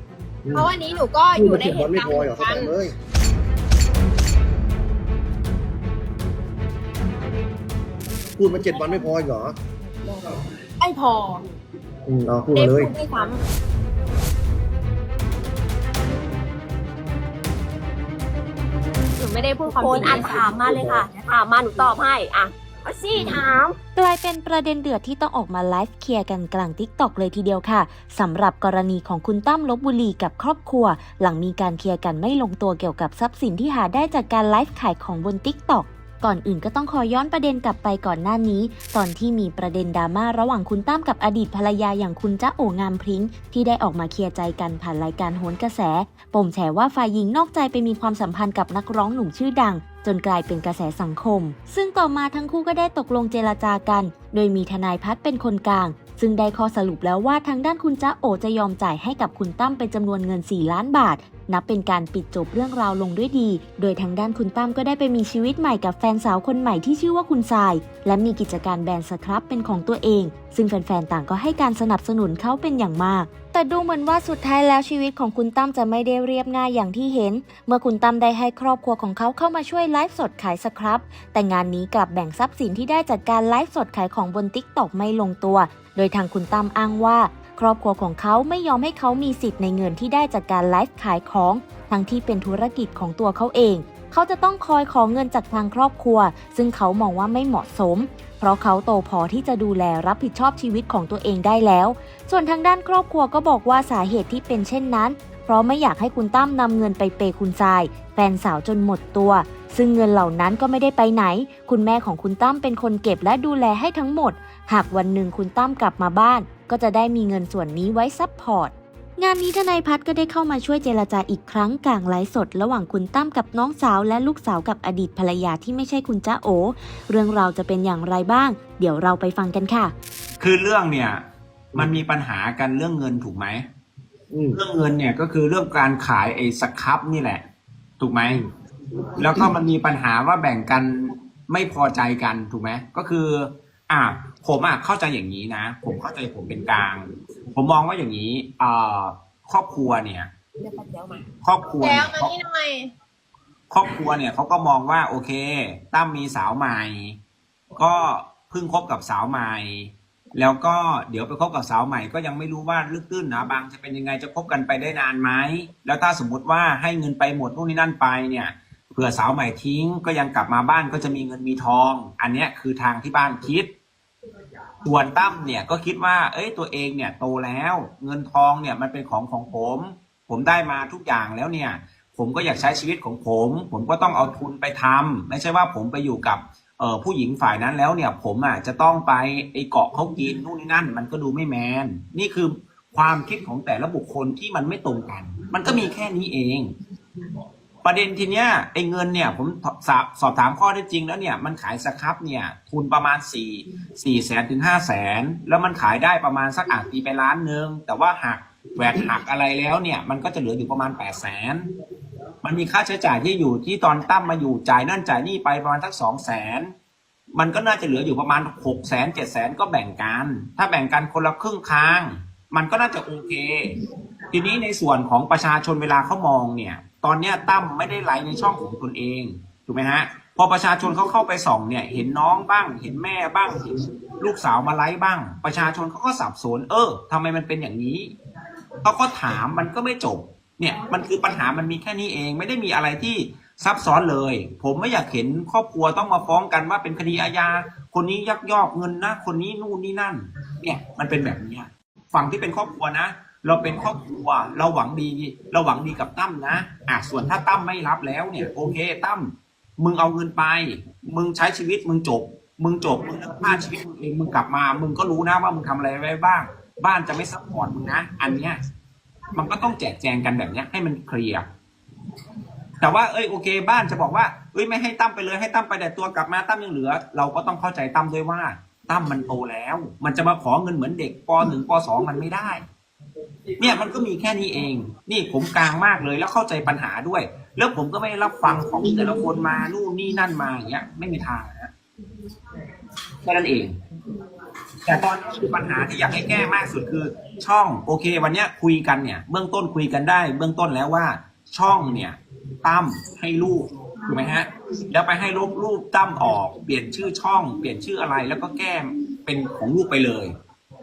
เพราะวันนี้หนูก็อยู่ในเหตุการณ์เหมือนกันเลยพูดมาเจ็ดวันไม่พออีกเหรอไอ้พออืมเอาพูดได้มาเลย พูดด้วยซ้หนูไม่ได้พูดความโคจนริงอ่านถามมาเลยค่ะเดี๋ยวถามมาหนูตอบให้อะเอา สิถามกลายเป็นประเด็นเดือดที่ต้องออกมาไลฟ์เคลียร์กันกลางทิกตอกเลยทีเดียวค่ะสำหรับกรณีของคุณตั้มลบบุรีกับครอบครัว หลังมีการเคลียร์กันไม่ลงตัวเกี่ยวกับทรัพย์สินที่หาได้จากการไลฟ์ขายของบนทิกตอก ก่อนอื่นก็ต้องขอย้อนประเด็นกลับไปก่อนหน้านี้ ตอนที่มีประเด็นดราม่าระหว่างคุณตั้มกับอดีตภรรยาอย่างคุณจ๊ะโองามพริ้งที่ได้ออกมาเคลียร์ใจกันผ่านรายการโหนกระแสปมแฉว่าฝ่ายหญิงนอกใจไปมีความสัมพันธ์กับนักร้องหนุ่มชื่อดังจนกลายเป็นกระแสสังคม ซึ่งต่อมาทั้งคู่ก็ได้ตกลงเจรจากัน โดยมีทนายพัฒน์เป็นคนกลาง ซึ่งได้ข้อสรุปแล้วว่าทางด้านคุณจ๊ะโอจะยอมจ่ายให้กับคุณตั้มเป็นจำนวนเงิน 4 ล้านบาท นับเป็นการปิดจบเรื่องราวลงด้วยดี โดยทางด้านคุณตั้มก็ได้ไปมีชีวิตใหม่กับแฟนสาวคนใหม่ที่ชื่อว่าคุณทราย และมีกิจการแบรนด์สครับเป็นของตัวเอง ซึ่งแฟนๆต่างก็ให้การสนับสนุนเขาเป็นอย่างมากแต่ดูเหมือนว่าสุดท้ายแล้วชีวิตของคุณตั้มจะไม่ได้เรียบง่ายอย่างที่เห็น เมื่อคุณตั้มได้ให้ครอบครัวของเขาเข้ามาช่วยไลฟ์สดขายสครับ แต่งานนี้กลับแบ่งทรัพย์สินที่ได้จากการไลฟ์สดขายของบนติ๊กต็อกไม่ลงตัว โดยทางคุณตั้มอ้างว่า ครอบครัวของเขาไม่ยอมให้เขามีสิทธิ์ในเงินที่ได้จากการไลฟ์ขายของ ทั้งที่เป็นธุรกิจของตัวเขาเอง เขาจะต้องคอยขอเงินจากทางครอบครัว ซึ่งเขามองว่าไม่เหมาะสม เพราะเขาโตพอที่จะดูแลรับผิดชอบชีวิตของตัวเองได้แล้ว ส่วนทางด้านครอบครัวก็บอกว่าสาเหตุที่เป็นเช่นนั้น เพราะไม่อยากให้คุณตั้มนำเงินไปเปย์คุณทราย แฟนสาวจนหมดตัวซึ่งเงินเหล่านั้นก็ไม่ได้ไปไหน คุณแม่ของคุณตั้มเป็นคนเก็บและดูแลให้ทั้งหมด หากวันหนึ่งคุณตั้มกลับมาบ้าน ก็จะได้มีเงินส่วนนี้ไว้ซัพพอร์ต งานนี้ทนายพัฒน์ก็ได้เข้ามาช่วยเจรจาอีกครั้งกลางไลฟ์สด ระหว่างคุณตั้มกับน้องสาวและลูกสาวกับอดีตภรรยาที่ไม่ใช่คุณจ้าโอ เรื่องราวจะเป็นอย่างไรบ้าง เดี๋ยวเราไปฟังกันค่ะ คือเรื่องเนี่ยมันมีปัญหากันเรื่องเงินถูกไหมอืมเรื่องเงินเนี่ยก็คือเรื่องการขายไอ้สครับนี่แหละ ถูกไหมแล้วก็มันมีปัญหาว่าแบ่งกันไม่พอใจกันถูกไหมก็คือ อะ ผมอะเข้าใจอย่างนี้นะ ผมเข้าใจผมเป็นกลาง ผมมองว่าอย่างนี้อ่าครอบครัวเนี่ย เดี๋ยวปัดเดี๋ยวมาครอบครัวแล้เนี่วยมาเขานี่หน่อย ครอบครัวเนี่ยเขาก็มองว่าโอเคตั้มมีสาวใหม่ ก็เพิ่งคบกับสาวใหม่ แล้วก็เดี๋ยวไปคบกับสาวใหม่ ก็ยังไม่รู้ว่าลึกตื้นหนาบางจะเป็นยังไงจะคบกันไปได้นานไหมแล้วถ้าสมมุติว่าให้เงินไปหมดนู่นนี่นั่นไปเนี่ยเผื่อสาวใหม่ทิ้งก็ยังกลับมาบ้านก็จะมีเงินมีทอง อันเนี้ยคือทางที่บ้านคิด ส่วนตั้มเนี่ยก็คิดว่า เอ้ยตัวเองเนี่ยโตแล้ว เงินทองเนี่ยมันเป็นของของผม ผมได้มาทุกอย่างแล้วเนี่ย ผมก็อยากใช้ชีวิตของผม ผมก็ต้องเอาทุนไปทำไม่ใช่ว่าผมไปอยู่กับเออผู้หญิงฝ่ายนั้นแล้วเนี่ย ผมอะจะต้องไปไอ้เกาะเขากินนู่นนี่นั่น มันก็ดูไม่แมน นี่คือความคิดของแต่ละบุคคลที่มันไม่ตรงกัน มันก็มีแค่นี้เอง ประเด็นทีเนี้ยไอ้เงินเนี่ยผมสอบสอบถามข้อได้จริงแล้วเนี่ยมันขายสครับเนี่ยทุนประมาณสี่สี่แสนถึงห้าแสนแล้วมันขายได้ประมาณสักอาจตีไปล้านหนึ่งแต่ว่าหักแหวกหักอะไรแล้วเนี่ยมันก็จะเหลืออยู่ประมาณแปดแสนมันมีค่าใช้จ่ายที่อยู่ที่ตอนตั้มมาอยู่จ่ายนั่นจ่ายนี่ไปประมาณสักสองแสนมันก็น่าจะเหลืออยู่ประมาณหกแสนเจ็ดแสนก็แบ่งกัน ถ้าแบ่งกันคนละครึ่งครั้งมันก็น่าจะโอเค ทีนี้ในส่วนของประชาชนเวลาเขามองเนี่ย ตอนเนี้ยตั้มไม่ได้ไลฟ์ในช่องของตนเองถูกไหมฮะพอประชาชนเขาเข้าไปส่องเนี่ย เห็นน้องบ้าง เห็นแม่บ้างเห็นลูกสาวมาไลฟ์บ้าง ประชาชนเขาก็สับสน เออทำไมมันเป็นอย่างนี้เขาก็ถามมันก็ไม่จบ เนี่ยมันคือปัญหามันมีแค่นี้เองไม่ได้มีอะไรที่ซับซ้อนเลย ผมไม่อยากเห็นครอบครัวต้องมาฟ้องกันว่าเป็นคดีอาญาคนนี้ยักยอกเงินนะ คนนี้นู่นนี่นั่น เนี่ยมันเป็นแบบนี้ฝั่งที่เป็นครอบครัวนะ เราเป็นครอบครัวเราหวังดี เราหวังดีกับตั้มนะอะส่วนถ้าตั้มไม่รับแล้วเนี่ย โอเคตั้มมึงเอาเงินไป มึงใช้ชีวิตมึงจบ มึงจบมึงพลาดชีวิตมึงเองมึงกลับมา มึงก็รู้นะว่ามึงทำอะไรไว้บ้าง บ้านจะไม่ซัพพอร์ตมึงนะอันเนี้ยมันก็ต้องแจกแจงกันแบบเนี้ยให้มันเคลียร์แต่ว่าเอ้ยโอเค บ้านจะบอกว่าเอ้ยไม่ให้ตั้มไปเลยให้ตั้มไปแต่ตัวกลับมาตั้มยังเหลือ เราก็ต้องเข้าใจตั้มด้วยว่าตั้มมันโตแล้ว มันจะมาขอเงินเหมือนเด็กปหนึ่งปสองมันไม่ได้ เนี่ยมันก็มีแค่นี้เอง นี่ผมกลางมากเลยแล้วเข้าใจปัญหาด้วย แล้วผมก็ไม่รับฟังของแต่ละคนมานู่นนี่นั่นมาอย่างเงี้ย ไม่มีทางนะแค่นั้นเอง แต่ตอนนี้คือปัญหาที่อยากให้แก้มากสุดคือ ช่องโอเค วันเนี้ยคุยกันเนี่ย เบื้องต้นคุยกันได้ เบื้องต้นแล้วว่า ช่องเนี่ยตั้มให้ลูกถูกไหมฮะ แล้วไปให้ลบรูปตั้มออก เปลี่ยนชื่อช่อง เปลี่ยนชื่ออะไรแล้วก็แก้เป็นของลูกไปเลย